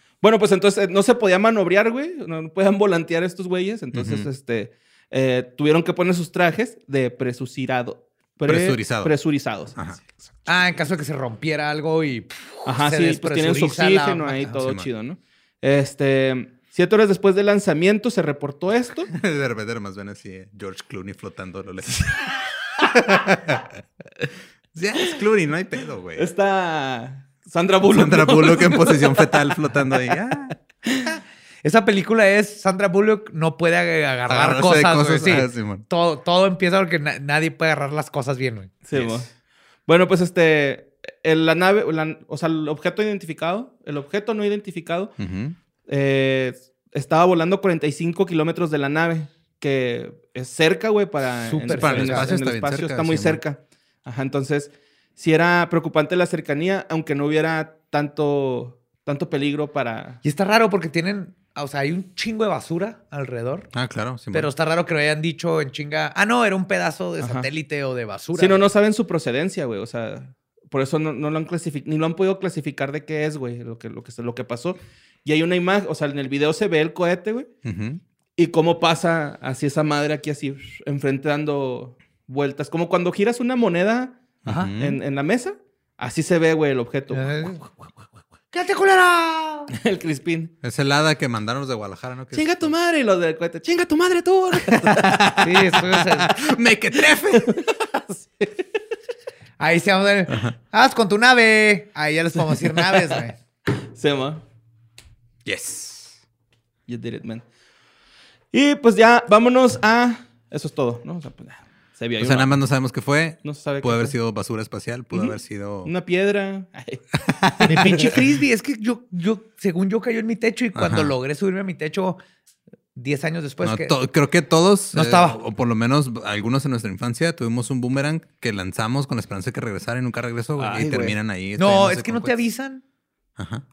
Bueno, pues entonces eh, no se podía manobrear, güey. No, no podían volantear estos güeyes. Entonces, Ujú. este, eh, tuvieron que poner sus trajes de presucirado. pre- Presurizado. Presurizados. Ajá. Ah, en caso de que se rompiera algo y. pff, Ajá, se sí, pues tienen su despresuriza la oxígeno ma- ahí, Ajá, todo sí, man. chido, ¿no? Este, siete horas después del lanzamiento se reportó esto. De repente nomás ven así eh, George Clooney flotando. Lo lejos. ya es Clooney, no hay pedo, güey. Esta Sandra Bullock. Sandra ¿no? Bullock en posición fetal flotando ahí. Ah, Esa película es Sandra Bullock no puede ag- agarrar agarrarse de cosas, güey, sí. Ah, Simón. todo, todo empieza porque na- nadie puede agarrar las cosas bien, güey. Sí, mo. Bueno, pues este, el- la nave, la- o sea, el objeto identificado, el objeto no identificado Ujú. eh, estaba volando 45 kilómetros de la nave, que es cerca, güey, para, Súper en- para el en espacio en está bien cerca, está muy sí, cerca. Ajá, entonces, si era preocupante la cercanía, aunque no hubiera tanto, tanto peligro para... Y está raro porque tienen, ah, o sea, hay un chingo de basura alrededor. Ah, claro. Simón. Pero está raro que lo hayan dicho en chinga. Ah, no, era un pedazo de Ajá. satélite o de basura. Si no, no saben su procedencia, güey, o sea... Por eso no, no lo han clasificado, ni lo han podido clasificar de qué es, güey, lo que, lo, que, lo que pasó. Y hay una imagen, o sea, en el video se ve el cohete, güey, Ujú. Y cómo pasa así esa madre aquí así, enfrentando vueltas. Como cuando giras una moneda Ajá. Ujú. en, en la mesa, así se ve, güey, el objeto. Eh, ¡Quédate, culera! el crispín. Es el hada que mandaron los de Guadalajara, ¿no? Que es- Chinga tu madre, y los del cohete. Chinga tu madre tú. Sí, eso es- ¡Me que trefe! Ahí se vamos a Haz con tu nave. Ahí ya les podemos decir naves, güey. se llama. yes. You did it, man. Y pues ya, vámonos a. Eso es todo, ¿no? O sea, pues, ya, se vio. O ahí sea, una- nada más no sabemos qué fue. No se sabe. Pudo qué haber fue. sido basura espacial, pudo Ujú. haber sido. Una piedra. Ay, Mi pinche frisbee. Es que yo, yo, según yo, cayó en mi techo y cuando Ajá. logré subirme a mi techo 10 años después. No, Pues que- to- creo que todos, eh, No estaba. o por lo menos algunos en nuestra infancia, tuvimos un boomerang que lanzamos con la esperanza de que regresara y nunca regresó. güey, Ay, y güey. terminan ahí. no, estallándose es que con no te cohetes. avisan Ajá.